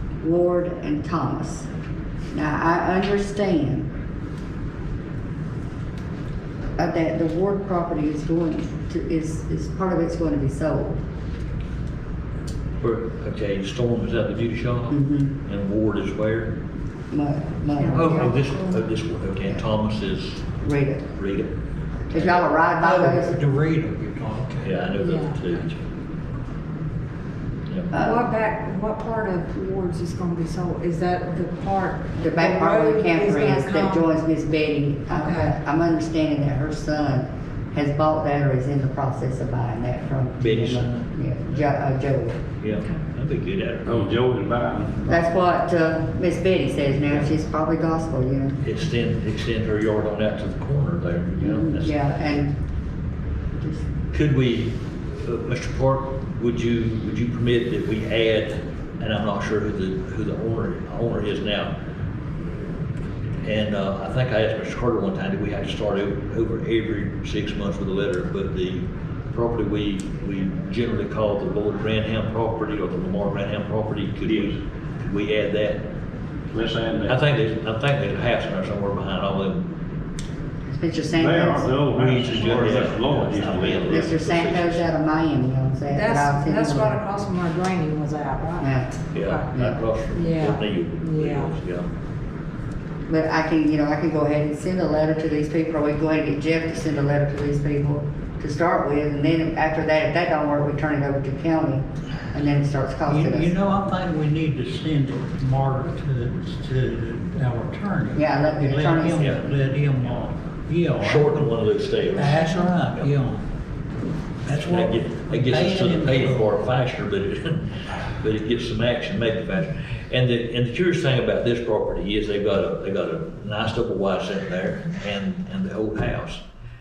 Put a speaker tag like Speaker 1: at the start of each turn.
Speaker 1: Ward, and Thomas. Now, I understand uh, that the Ward property is going to, is, is, part of it's going to be sold.
Speaker 2: Where- Okay, Storm is at the beauty shop
Speaker 3: Mm-hmm.
Speaker 1: Mhm.
Speaker 2: and Ward is where?
Speaker 1: Mo- Mo,
Speaker 2: Oh, oh, this, oh, this one, okay, and Thomas is
Speaker 1: read it.
Speaker 2: Rita.
Speaker 1: If y'all are right by
Speaker 4: Oh,
Speaker 1: those, uh,
Speaker 4: Dorito, you're talking.
Speaker 2: Yeah, I know those
Speaker 3: Yeah.
Speaker 2: two. Yeah.
Speaker 1: uh,
Speaker 3: What back, what part of Ward's is gonna be sold? Is that the part?
Speaker 1: the back part of the
Speaker 3: road is gonna
Speaker 1: campground that
Speaker 3: come-
Speaker 1: joins Miss Betty,
Speaker 3: Okay.
Speaker 1: I- I'm understanding that her son has bought that or is in the process of buying that from.
Speaker 2: Betty's son?
Speaker 1: Yeah, Jo, uh, Joey.
Speaker 2: Yeah, that'd be good at it.
Speaker 5: Oh, Joe and Biden.
Speaker 1: That's what, uh, Miss Betty says now, she's probably gospel, you know?
Speaker 2: Extend, extend her yard on out to the corner there, you know? that's-
Speaker 1: Yeah, and just
Speaker 2: Could we, uh, Mr. Park, would you, would you permit that we add, and I'm not sure who the, who the owner, owner is now. And, uh, I think I asked Mr. Carter one time, that we have to start o- over every six months with a letter? But the property we, we generally call the Lord Branham property or the Lamar Branham property, could
Speaker 5: Yes.
Speaker 2: we, could we add that?
Speaker 5: Let's add
Speaker 2: I
Speaker 5: that.
Speaker 2: think there's, I think there's a house in there somewhere behind all them.
Speaker 1: Mr.
Speaker 5: They are, the
Speaker 1: Santos,
Speaker 5: old
Speaker 2: We
Speaker 5: house,
Speaker 2: used to
Speaker 5: as
Speaker 2: do
Speaker 5: far as
Speaker 2: that.
Speaker 5: that Lloyd used to live.
Speaker 1: Mr. Santos out of Miami owns that.
Speaker 3: That's,
Speaker 1: about
Speaker 3: that's
Speaker 1: 10.
Speaker 3: right across from where Granny was at, right?
Speaker 1: Yeah.
Speaker 2: Yeah,
Speaker 1: Yeah.
Speaker 2: right across from
Speaker 3: Yeah.
Speaker 2: Neil.
Speaker 3: Yeah.
Speaker 2: Yeah.
Speaker 1: But I can, you know, I can go ahead and send a letter to these people, or we can go ahead and get Jeff to send a letter to these people to start with, and then after that, if that don't work, we turn it over to county, and then it starts costing
Speaker 4: You, you
Speaker 1: us.
Speaker 4: know, I think we need to send it, Margaret, to, to our attorney.
Speaker 1: Yeah, let the attorney-
Speaker 4: him-
Speaker 2: Yeah.
Speaker 4: Let him, uh, yeah.
Speaker 2: shorten one of those stairs.
Speaker 4: That's right, yeah. That's what.
Speaker 2: That get- that gets us to the pay for it faster, but it, but it gets some action, make it faster. And the, and the curious thing about this property is they've got a, they got a nice double wide center there and, and the old house.